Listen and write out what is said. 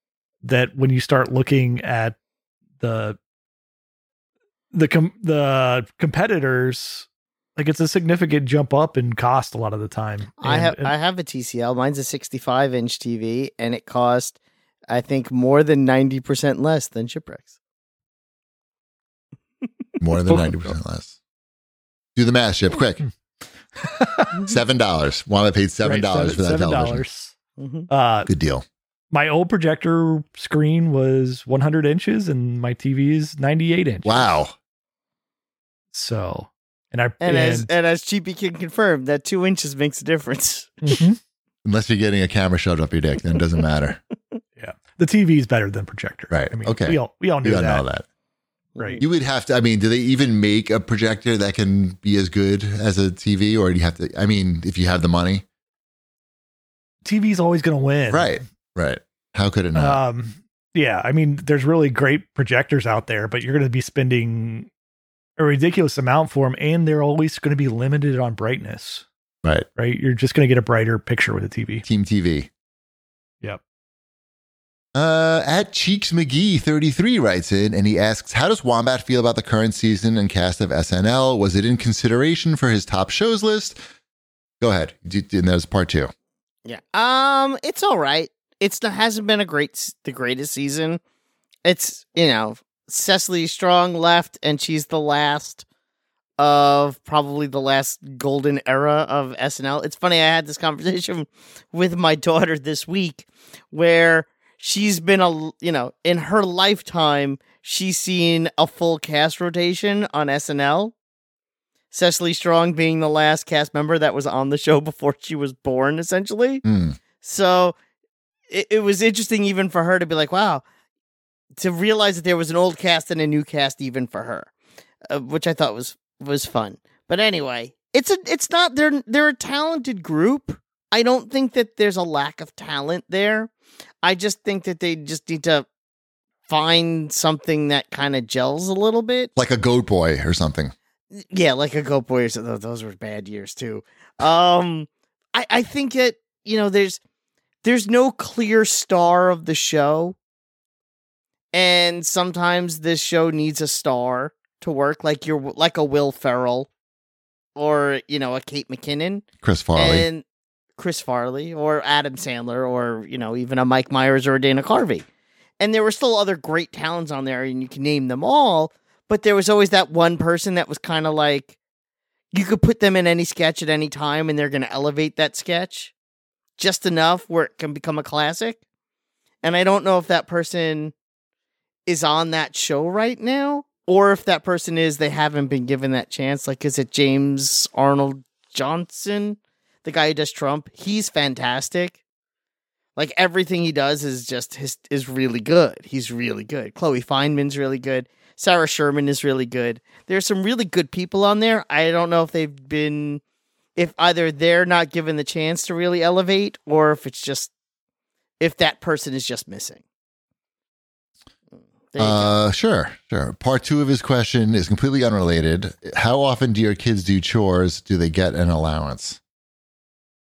that when you start looking at the the com- the competitors like it's a significant jump up in cost a lot of the time. I And- have and- I have a TCL. Mine's a 65 inch TV, and it cost, I think, more than 90 percent less than shipwrecks. More than 90% less. Do the math, Ship, quick. Seven dollars. Why I paid seven Right, dollars for that seven television. dollars. Mm-hmm. Uh, Good deal. my old projector screen was 100 inches, and my TV is 98 inches. Wow. So, and I And and- as and as Cheapy can confirm, that two inches makes a difference. Mhm. Unless you're getting a camera shoved up your dick, then it doesn't matter. the TV is better than projector. Right, I mean, okay. We all we all you knew don't that. know that. Right. You would have to. I mean, do they even make a projector that can be as good as a TV, or do you have to? I mean, if you have the money, TV is always going to win. right, right. How could it not? Um. Yeah. I mean, there's really great projectors out there, but you're going to be spending a ridiculous amount for them, and they're always going to be limited on brightness. right. Right. You're just going to get a brighter picture with a TV. Team TV. Yep. Uh, at Cheeks McGee 33 writes in and he asks, How does Wombat feel about the current season and cast of SNL? Was it in consideration for his top shows list? Go ahead. D- d- And that was part two. Yeah. Um, it's all right. It's not, hasn't been a great s- the greatest season. It's you know Cecily Strong left, and she's the last of probably the last golden era of SNL. It's funny I had this conversation with my daughter this week, where she's been a l- you know in her lifetime she's seen a full cast rotation on SNL. Cecily Strong being the last cast member that was on the show before she was born, essentially. Hmm. So it, it was interesting even for her to be like, wow, to realize that there was an old cast and a new cast even for her, uh, which I thought was was fun. But anyway, it's a it's not they're they're a talented group. I don't think that there's a lack of talent there. I just think that they just need to find something that kind of gels a little bit. Like a goat boy or something. Yeah, like a Goat Boy or something. Tho- Those were bad years too. Um, I I think that you know there's there's no clear star of the show, and sometimes this show needs a star to work, like you're like a Will Ferrell, or you know a Kate McKinnon Chris Farley. and Chris Farley or Adam Sandler or you know even a Mike Myers or a Dana Carvey. And there were still other great talents on there and you can name them all, but there was always that one person that was kind of like you could put them in any sketch at any time and they're going to elevate that sketch just enough where it can become a classic. And I don't know if that person is on that show right now or if that person is they haven't been given that chance like is it James Arnold Johnson? the guy who does Trump, he's fantastic. Like everything he does is just his is really good. He's really good. Chloe Feynman's really good. Sarah Sherman is really good. There's some really good people on there. I don't know if they've been if either they're not given the chance to really elevate or if it's just if that person is just missing. Mm, There you go. Uh, sure, sure. Part two of his question is completely unrelated. How often do your kids do chores? Do they get an allowance?